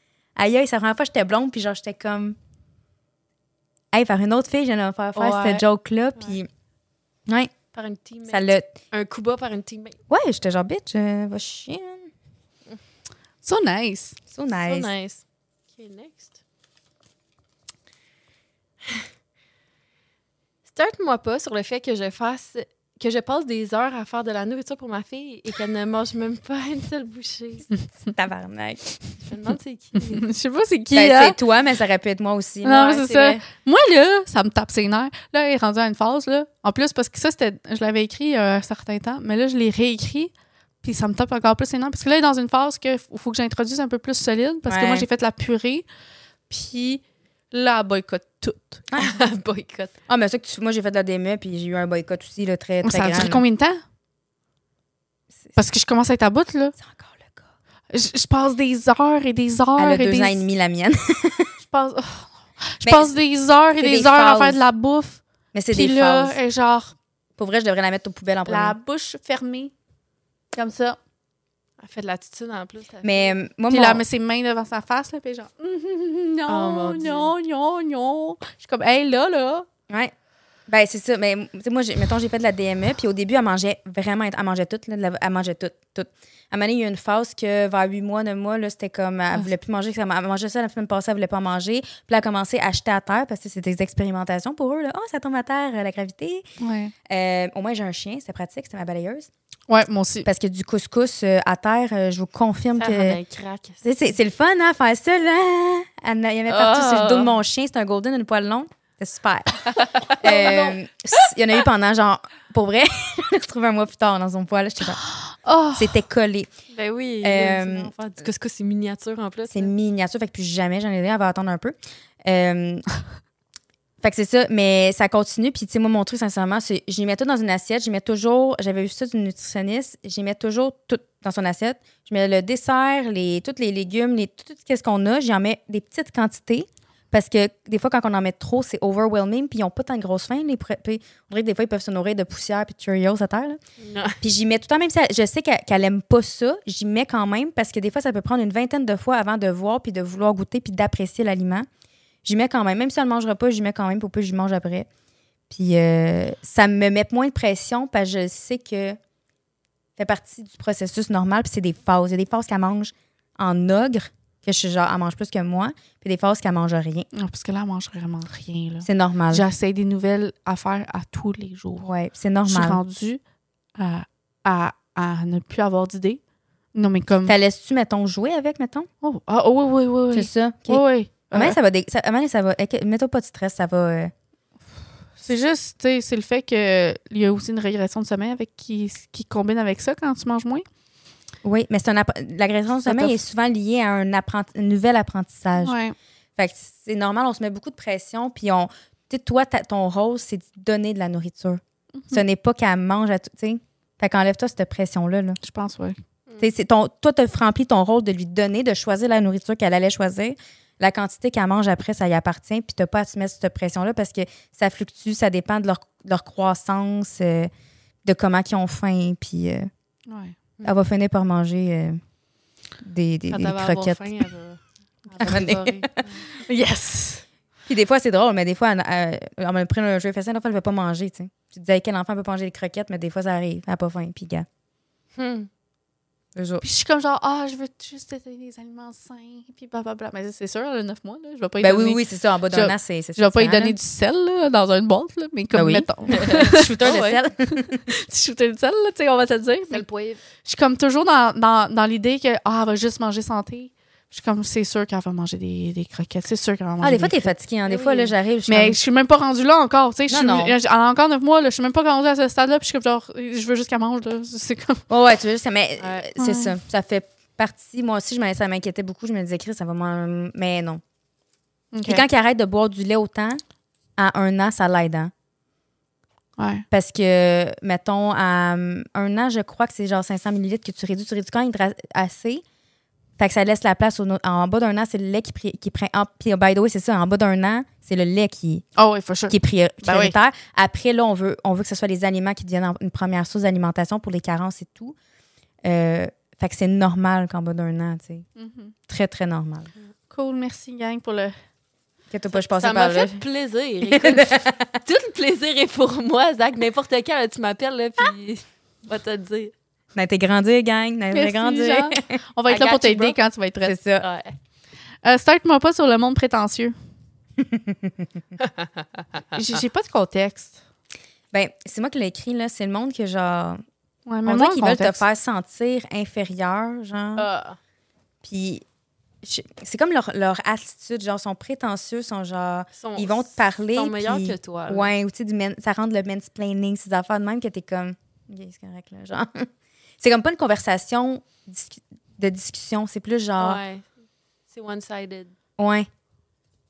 aïe, aïe, c'est la première fois que j'étais blonde, puis genre, j'étais comme, hey, par une autre fille, je viens de me faire faire Ouais. cette joke-là, puis. Ouais, Par une teammate. ça l'a. Un coup bas par une teammate. Ouais, j'étais genre, bitch, euh, va chier. hein. So nice. So So nice. nice. OK, next. Start-moi pas sur le fait que je fasse que je passe des heures à faire de la nourriture pour ma fille et qu'elle ne mange même pas une seule bouchée. Tabarnak. Je me demande c'est qui. Je sais pas c'est qui, Ben, là. c'est toi, mais ça aurait pu être moi aussi. Non, là. c'est Ouais, ça. vrai. Moi, là, ça me tape ses nerfs. Là, elle est rendue à une phase, là. En plus, parce que ça, c'était, je l'avais écrit il y a un certain temps, mais là, je l'ai réécrit, puis ça me tape encore plus ses nerfs. Parce que là, elle est dans une phase que f- faut que j'introduise un peu plus solide, parce que Ouais. moi, j'ai fait la purée, puis là, elle boycotte tout. Boycott. Ah, mais ça que tu. Moi, j'ai fait de la DME, puis j'ai eu un boycott aussi, là, très, très Ça a grand. duré là. combien de temps? C'est- Parce que je commence à être à bout, là. C'est encore le cas. Je, je passe des heures et des heures Elle a et deux Ah, des ans et demi, la mienne. Je passe, oh. je Mais passe des heures et c'est des, des heures à phases. faire de la bouffe. Mais c'est Puis des là, phases. elle est genre, Pour vrai, je devrais la mettre aux poubelles en premier. la bouche fermée, comme ça. Elle fait de l'attitude en plus. la Mais euh, moi, Puis mon- là, elle met ses mains devant sa face, là, puis genre, Hum, hum, hum, mon non, Dieu. non, non, non. Je suis comme, hey, là, là. Ouais. Ben, c'est ça. Mais tu sais, moi, j'ai- mettons, j'ai fait de la DME, puis au début, elle mangeait vraiment. Elle mangeait tout. Là, de la- elle mangeait tout. tout. À un moment donné, il y a eu une phase que vers 8 mois, 9 mois, là, c'était comme. Ah. Elle voulait plus manger. Elle mangeait ça la semaine passée, elle voulait pas manger. Puis là, elle a commencé à acheter à terre parce que c'est des expérimentations pour eux. Là. Oh, ça tombe à terre, euh, la gravité. Ouais. Euh, au moins, j'ai un chien, c'est pratique, c'était ma balayeuse. Ouais, moi aussi. Parce que du couscous euh, à terre, euh, je vous confirme fille. Ça que. rend un crack. C'est- C'est c'est le fun, hein, faire ça, là. Elle en- Il y avait partout Ah. sur le dos de mon chien. C'est un golden, une poêle longue. C'était super. Euh, s- Il y en a eu pendant, genre, pour vrai, je l'ai retrouvé un mois plus tard dans son poêle. J'étais comme, Oh, C'était collé. Ben oui. Euh, sinon, on va faire Du couscous, c'est miniature en plus. C'est là. miniature. Fait que plus jamais, j'en ai rien. Elle va attendre un peu. Euh, fait que c'est ça. Mais ça continue. Puis, tu sais, moi, mon truc, sincèrement, c'est j'y mets tout dans une assiette. J'y mets toujours. J'avais vu ça d'une nutritionniste. J'y mets toujours tout dans son assiette. Je mets le dessert, les, tous les légumes, les, tout, tout ce qu'on a. J'en mets des petites quantités. Parce que des fois, quand on en met trop, c'est overwhelming. Puis, ils n'ont pas tant de grosses faim. Les, pré- puis on dirait que des fois, ils peuvent se nourrir de poussière puis de Cheerios à terre. là. Non. Puis j'y mets tout le temps, même si elle- je sais qu'elle qu'elle aime pas ça, j'y mets quand même parce que des fois, ça peut prendre une vingtaine de fois avant de voir, puis de vouloir goûter, puis d'apprécier l'aliment. J'y mets quand même. Même si elle ne mangera pas, j'y mets quand même pour peu, j'y mange après. Puis euh, ça me met moins de pression parce que je sais que ça fait partie du processus normal, puis c'est des phases. Il y a des phases qu'elle mange en ogre, que je suis genre, elle mange plus que moi, puis des phases qu'elle mange rien. Non, parce que là, elle mange vraiment rien, là. C'est normal. J'essaie des nouvelles affaires à tous les jours. Ouais, c'est Je suis normal. rendue à, à, à ne plus avoir d'idées. Non, mais comme. T'as laisses-tu, mettons, jouer avec, mettons? Oh, ah, oh, oui, oui, oui, C'est oui. ça? OK. Oui, oui. Ah, mais Euh, ça va. Dé... Ça, ah, mais ça va... ok, Mets-toi pas de stress, ça va. euh, C'est juste, tu sais, c'est le fait qu'il y a aussi une régression de sommeil avec qui, qui combine avec ça quand tu manges moins. Oui, mais c'est un app- l'agression au Ça sommeil te- est souvent liée à un, apprenti- un nouvel apprentissage. Ouais. Fait que c'est normal, on se met beaucoup de pression, puis on. Tu sais, toi, ta- ton rôle, c'est de donner de la nourriture. Mm-hmm. Ce n'est pas qu'elle mange à tout. Tu sais, fait qu'enlève-toi cette pression-là. Là. Je pense, oui. Tu sais, c'est ton- Toi, tu as rempli ton rôle de lui donner, de choisir la nourriture qu'elle allait choisir. La quantité qu'elle mange après, ça y appartient, puis tu pas à te mettre cette pression-là parce que ça fluctue, ça dépend de leur, de leur croissance, euh, de comment ils ont faim, puis. euh, Ouais. Elle va finir par manger euh, des, des- Quand des elle va avoir croquettes. faim, elle va- À un elle va moment donné. dévorer. Yes! Puis des fois, c'est drôle, mais des fois, euh, elle, elle, elle me prend un jeu fait ça, des fois, elle veut pas manger. Tu sais. Tu te dis, Hey, quel enfant peut pas manger des croquettes, mais des fois, ça arrive. Elle n'a pas faim. Puis, gars. Hmm. Puis je suis comme genre, ah, je veux juste essayer des aliments sains, puis blablabla. Mais c'est sûr, elle a 9 mois, là, je vais pas y Ben donner... oui, oui, c'est ça. En bas d'un Je- an, c'est ça. hein, Je vais pas y donner du sel là, dans une boîte, là, mais comme, Ben oui. mettons, shooter de Ah ouais. sel. petit shooter de sel, là, tu sais, on va te le dire. C'est Mais le je poivre. suis comme toujours dans, dans, dans l'idée que, ah, elle va juste manger santé. Je suis comme, c'est sûr qu'elle va manger des, des croquettes, c'est sûr qu'elle va manger Ah, des fois, des t'es fatigué. Hein. Des Ben fois, oui. là, j'arrive. je suis mais comme- je suis même pas rendue là encore, tu sais. je Non, suis- non. Elle a encore 9 mois, là, je suis même pas rendue à ce stade-là, puis je suis comme genre, je veux juste qu'elle mange, là. C'est comme... Ouais, ouais, tu veux juste. Mais euh, Ouais. c'est Ouais. ça. Ça fait partie. Moi aussi, je m'in- ça m'inquiétait beaucoup. Je me disais, Chris, ça va. m'en- Mais non. Puis Ok. quand il arrête de boire du lait autant, à un an, ça l'aide. hein. Ouais. Parce que, mettons, à euh, un an, je crois que c'est genre 500 ml que tu réduis. Tu réduis quand même dra- assez. Fait que ça laisse la place. au no- en bas d'un an, c'est le lait qui, pri- qui prend. en- Puis, by the way, c'est ça. En bas d'un an, c'est le lait qui, Oh, oui, for sure. qui est priori- Ben oui. prioritaire. Après, là, on veut, on veut que ce soit les aliments qui deviennent en- une première source d'alimentation pour les carences et tout. Euh, fait que c'est normal qu'en bas d'un an, tu sais. Mhm. Très, très normal. Cool, merci, gang, pour le. Que t'as pas, je passais Ça par m'a là. fait Euh. plaisir. Écoute, tout le plaisir est pour moi, Zach. N'importe quand, là, tu m'appelles, là, puis on va te le dire. N'a été grandi, gang. N'a Merci, été grandi. Jean. On va être I là got pour you, t'aider bro. quand tu vas être prête. C'est ça. Ouais. Euh, Start-moi pas sur le monde prétentieux. J'ai j'ai pas de contexte. Ben, c'est moi qui l'ai écrit, là. C'est le monde que, genre, Ouais, mais moi, on dirait qu'ils le veulent te contexte. faire sentir inférieur, genre. Ah. Puis, je- c'est comme leur, leur attitude, genre, sont prétentieux, sont genre, sont- ils vont te parler. sont meilleurs puis- que toi. là. Ouais, ou tu sais, du man- ça rend le mansplaining, ces affaires de même que t'es comme, OK, c'est correct, là, genre. c'est comme pas une conversation discu- de discussion, c'est plus genre, Ah. Ouais. C'est one-sided. Mm. ouais. Mm-hmm.